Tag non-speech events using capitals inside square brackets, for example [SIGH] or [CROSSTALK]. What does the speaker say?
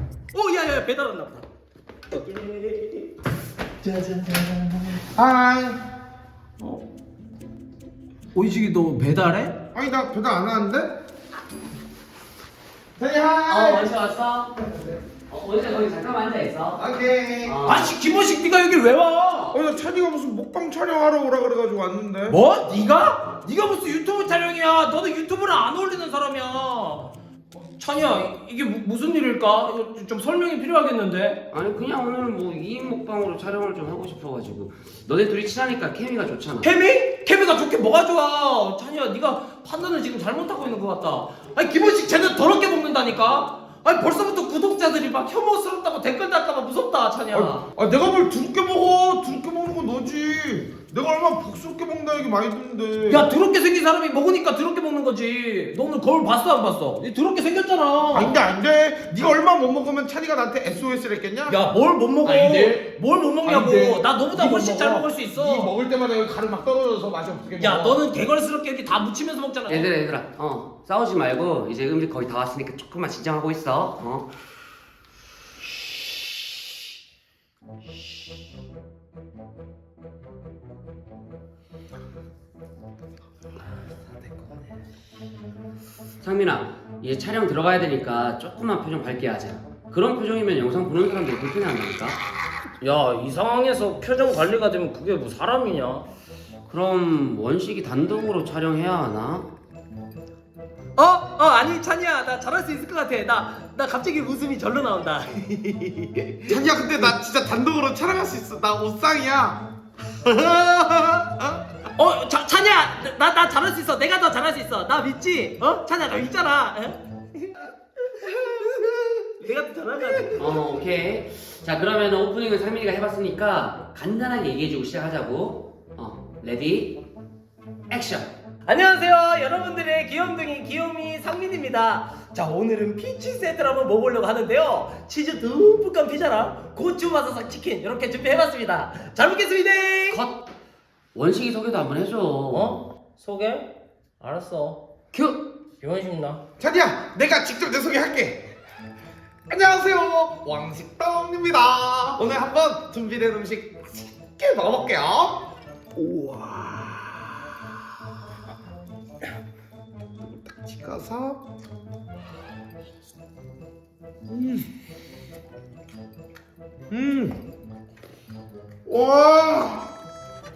오 야야 배달 왔나 보다 하이. 어? 오이식이 너 배달해? 아니 나 배달 안 하는데? 테리 어 하이. 원시 왔어? 어 원시 거기 잠깐만 앉아 있어 오케이. 어. 아씨 김원식 네가 여길 왜 와? 아니 나 찬이가 무슨 먹방 촬영하러 오라 그래가지고 왔는데. 뭐? 네가? 네가 무슨 유튜브 촬영이야 너는 유튜브를 안 올리는 사람이야 찬이야 이- 이게 무, 무슨 일일까? 이거 좀- 좀 설명이 필요하겠는데 아니 그냥 오늘 뭐 2인 먹방으로 촬영을 좀 하고 싶어가지고 너네 둘이 친하니까 케미가 좋잖아 케미? 케미가 좋게 뭐가 좋아 찬이야 네가 판단을 지금 잘못하고 있는 것 같다 아니 김원식 쟤는 더럽게 먹는다니까 아니 벌써부터 구독자들이 막 혐오스럽다고 댓글 달까봐 무섭다 찬이야 아, 아 내가 뭘 두렵게 먹어? 두렵게 먹는 건 너지. 내가 얼마나 복스럽게 먹는다 얘기 많이 듣는데. 야 더럽게 생긴 사람이 먹으니까 더럽게 먹는 거지 너 오늘 거울 봤어 안 봤어? 이 더럽게 생겼잖아 안돼 안돼. 네가 얼마 못 먹으면 찬이가 나한테 SOS를 했겠냐? 야 뭘 못 먹어 아닌데? 뭘 못 먹냐고 아닌데? 나 너보다 네못 훨씬 잘 먹어. 먹을 수 있어 네 먹을 때마다 여기 가루 막 떨어져서 맛이 없게 먹어. 야 너는 개걸스럽게 이렇게 다 묻히면서 먹잖아 얘들아 얘들아 어 싸우지 말고 이제 음식 거의 다 왔으니까 조금만 진정하고 있어 어 상민아 이제 촬영 들어가야 되니까 조금만 표정 밝게 하자 그런 표정이면 영상 보는 사람들이 불편해 한다니까 야 이 상황에서 표정 관리가 되면 그게 뭐 사람이냐 그럼 원식이 단독으로 촬영해야 하나? 어? 어 아니 찬이야 나 잘할 수 있을 것 같아 나, 나 갑자기 웃음이 절로 나온다 [LAUGHS] 찬이야 근데 나 진짜 단독으로 촬영할 수 있어. 나 옷상이야. [LAUGHS] 어 자, 찬이야 나, 나 잘할 수 있어. 내가 더 잘할 수 있어. 나 믿지? 어? 찬이야 나 믿잖아. 어? [LAUGHS] 내가 더 잘할 것 같아. 어 오케이. 자 그러면 오프닝을 상민이가 해봤으니까 간단하게 얘기해주고 시작하자고. 어 레디 액션. 안녕하세요. 여러분들의 귀염둥이 귀요미 상민입니다. 자 오늘은 피치 세트를 한번 먹어보려고 하는데요. 치즈 듬뿍한 피자랑 고추 마사삭 치킨 이렇게 준비해봤습니다. 잘 먹겠습니다. 컷 원식이 소개도 한번 해줘 어? 소개? 알았어 큐 유원식 나 찬이야 내가 직접 내 소개할게. 안녕하세요 왕식떡입니다. 오늘 한번 준비된 음식 맛있게 먹어볼게요. 우와. 딱 찍어서. 음. 음. 와.